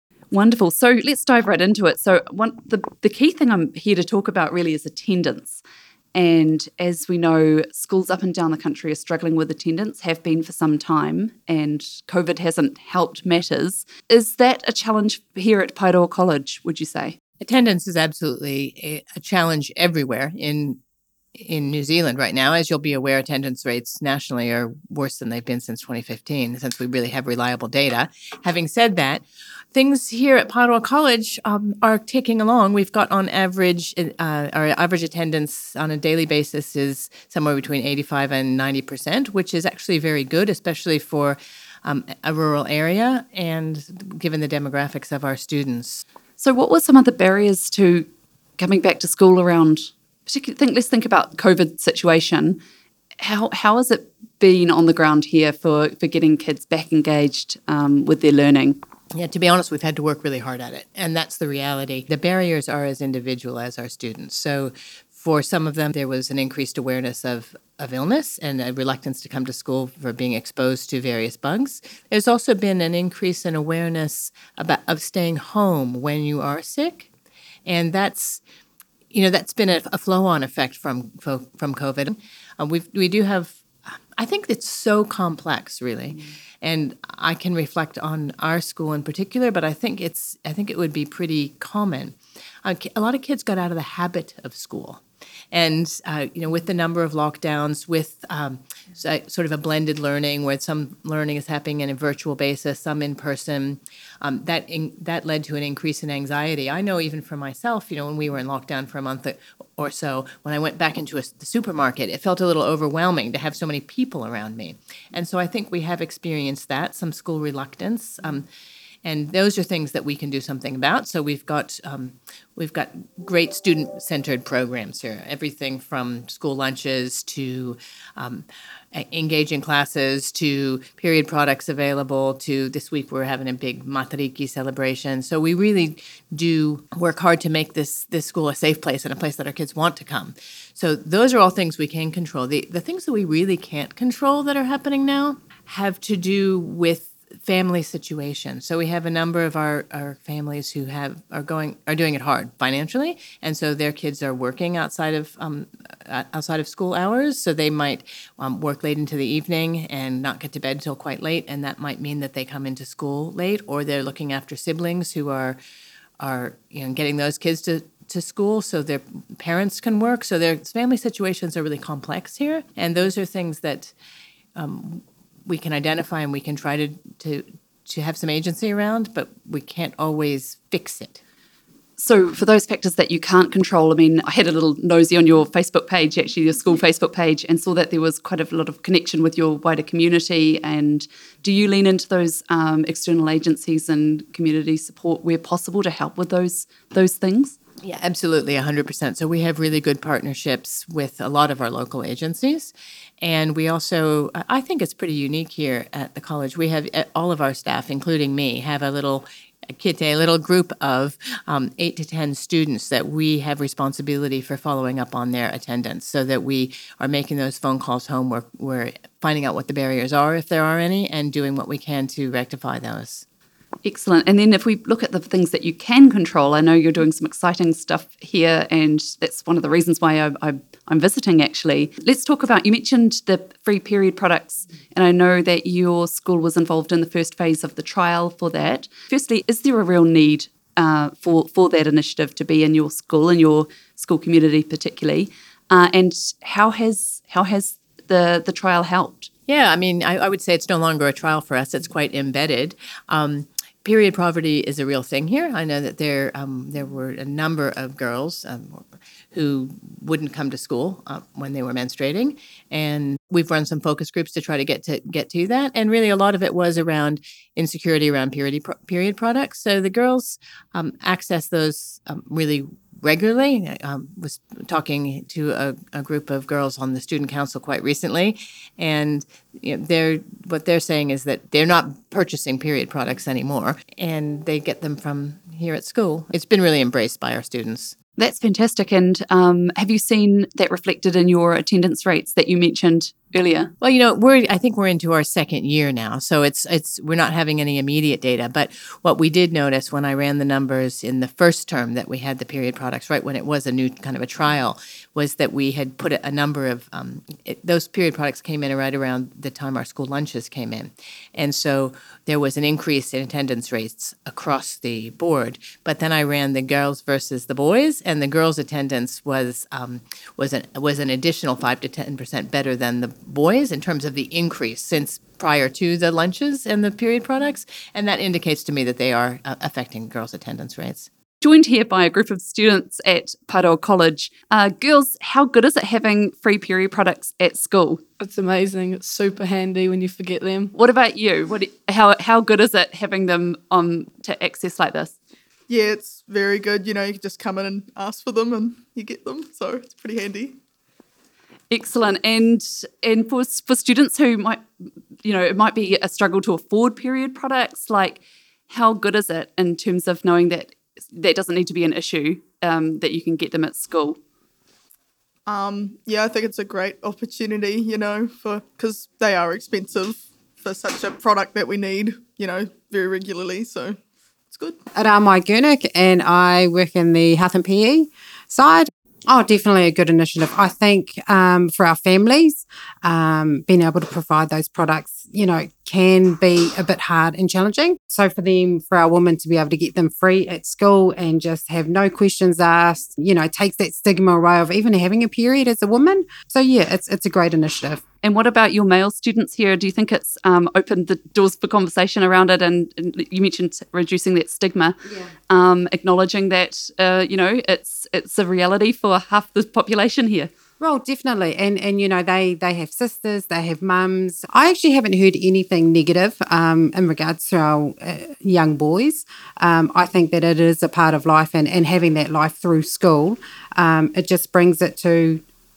Wonderful. So let's dive right into it. So one the, the key thing I'm here to talk about really is attendance. And as we know, schools up and down the country are struggling with attendance, have been for some time, and COVID hasn't helped matters. Is that a challenge here at Paeroa College, would you say? Attendance is absolutely a challenge everywhere in in New Zealand right now. As you'll be aware, attendance rates nationally are worse than they've been since 2015, since we really have reliable data. Having said that, things here at Paeroa College um, are ticking along. We've got on average, uh, our average attendance on a daily basis is somewhere between 85 and 90 percent, which is actually very good, especially for um, a rural area and given the demographics of our students. So, what were some of the barriers to coming back to school around? Particularly, think let's think about COVID situation. How how has it been on the ground here for for getting kids back engaged um, with their learning? Yeah, to be honest, we've had to work really hard at it. And that's the reality. The barriers are as individual as our students. So for some of them, there was an increased awareness of, of illness and a reluctance to come to school for being exposed to various bugs. There's also been an increase in awareness about of staying home when you are sick. And that's you know that's been a, a flow-on effect from from COVID. Uh, we we do have I think it's so complex, really. Mm-hmm. And I can reflect on our school in particular, but I think it's I think it would be pretty common. Uh, a lot of kids got out of the habit of school. And uh, you know, with the number of lockdowns, with um, sort of a blended learning where some learning is happening in a virtual basis, some in person, um, that in, that led to an increase in anxiety. I know even for myself, you know, when we were in lockdown for a month or so, when I went back into a, the supermarket, it felt a little overwhelming to have so many people around me. And so I think we have experienced that some school reluctance. Um, and those are things that we can do something about. So we've got um, we've got great student centered programs here. Everything from school lunches to um, engaging classes to period products available to this week we're having a big Matariki celebration. So we really do work hard to make this this school a safe place and a place that our kids want to come. So those are all things we can control. The the things that we really can't control that are happening now have to do with family situation. So we have a number of our, our families who have are going are doing it hard financially, and so their kids are working outside of um, outside of school hours. So they might um, work late into the evening and not get to bed until quite late, and that might mean that they come into school late, or they're looking after siblings who are are you know getting those kids to to school so their parents can work. So their family situations are really complex here, and those are things that. Um, we can identify and we can try to, to, to have some agency around, but we can't always fix it. So, for those factors that you can't control, I mean, I had a little nosy on your Facebook page, actually, your school Facebook page, and saw that there was quite a lot of connection with your wider community. And do you lean into those um, external agencies and community support where possible to help with those those things? Yeah, absolutely, 100%. So we have really good partnerships with a lot of our local agencies. And we also, I think it's pretty unique here at the college. We have all of our staff, including me, have a little kit, a little group of um, eight to 10 students that we have responsibility for following up on their attendance so that we are making those phone calls home. We're, we're finding out what the barriers are, if there are any, and doing what we can to rectify those. Excellent. And then if we look at the things that you can control, I know you're doing some exciting stuff here, and that's one of the reasons why I, I, I'm visiting actually. Let's talk about you mentioned the free period products, and I know that your school was involved in the first phase of the trial for that. Firstly, is there a real need uh, for, for that initiative to be in your school, in your school community particularly? Uh, and how has, how has the, the trial helped? Yeah, I mean, I, I, would say it's no longer a trial for us. It's quite embedded. Um, period poverty is a real thing here. I know that there um, there were a number of girls um, who wouldn't come to school uh, when they were menstruating, and we've run some focus groups to try to get to get to that. And really, a lot of it was around insecurity around period period products. So the girls um, access those um, really regularly. I um, was talking to a, a, group of girls on the student council quite recently, and you know, they're what they're saying is that they're not purchasing period products anymore, and they get them from here at school. It's been really embraced by our students. That's fantastic. And um, have you seen that reflected in your attendance rates that you mentioned earlier? Well, you know, we're I think we're into our second year now, so it's it's we're not having any immediate data. But what we did notice when I ran the numbers in the first term that we had the period products, right when it was a new kind of a trial, was that we had put a number of um, it, those period products came in right around the time our school lunches came in, and so there was an increase in attendance rates across the board. But then I ran the girls versus the boys, and the girls' attendance was um, was an was an additional five to ten percent better than the boys in terms of the increase since prior to the lunches and the period products, and that indicates to me that they are uh, affecting girls' attendance rates. Joined here by a group of students at Paeroa College. Uh, girls, how good is it having free period products at school? It's amazing. It's super handy when you forget them. What about you? What, how, how good is it having them on to access like this? Yeah, it's very good. You know, you can just come in and ask for them and you get them. So it's pretty handy. Excellent. And and for for students who might you know, it might be a struggle to afford period products, like how good is it in terms of knowing that that doesn't need to be an issue, um, that you can get them at school? Um, yeah, I think it's a great opportunity, you know, for because they are expensive for such a product that we need, you know, very regularly. So it's good. Aramai Gurnick, and I work in the health and PE side. Oh, definitely a good initiative. I think um, for our families, um, being able to provide those products, you know, can be a bit hard and challenging. So for them, for our women to be able to get them free at school and just have no questions asked, you know, takes that stigma away of even having a period as a woman. So yeah, it's it's a great initiative. And what about your male students here? Do you think it's um, opened the doors for conversation around it? And, and you mentioned reducing that stigma, yeah. um, acknowledging that uh, you know it's it's a reality for half the population here. Well, definitely, and and you know they they have sisters, they have mums. I actually haven't heard anything negative um, in regards to our uh, young boys. Um, I think that it is a part of life, and and having that life through school, um, it just brings it to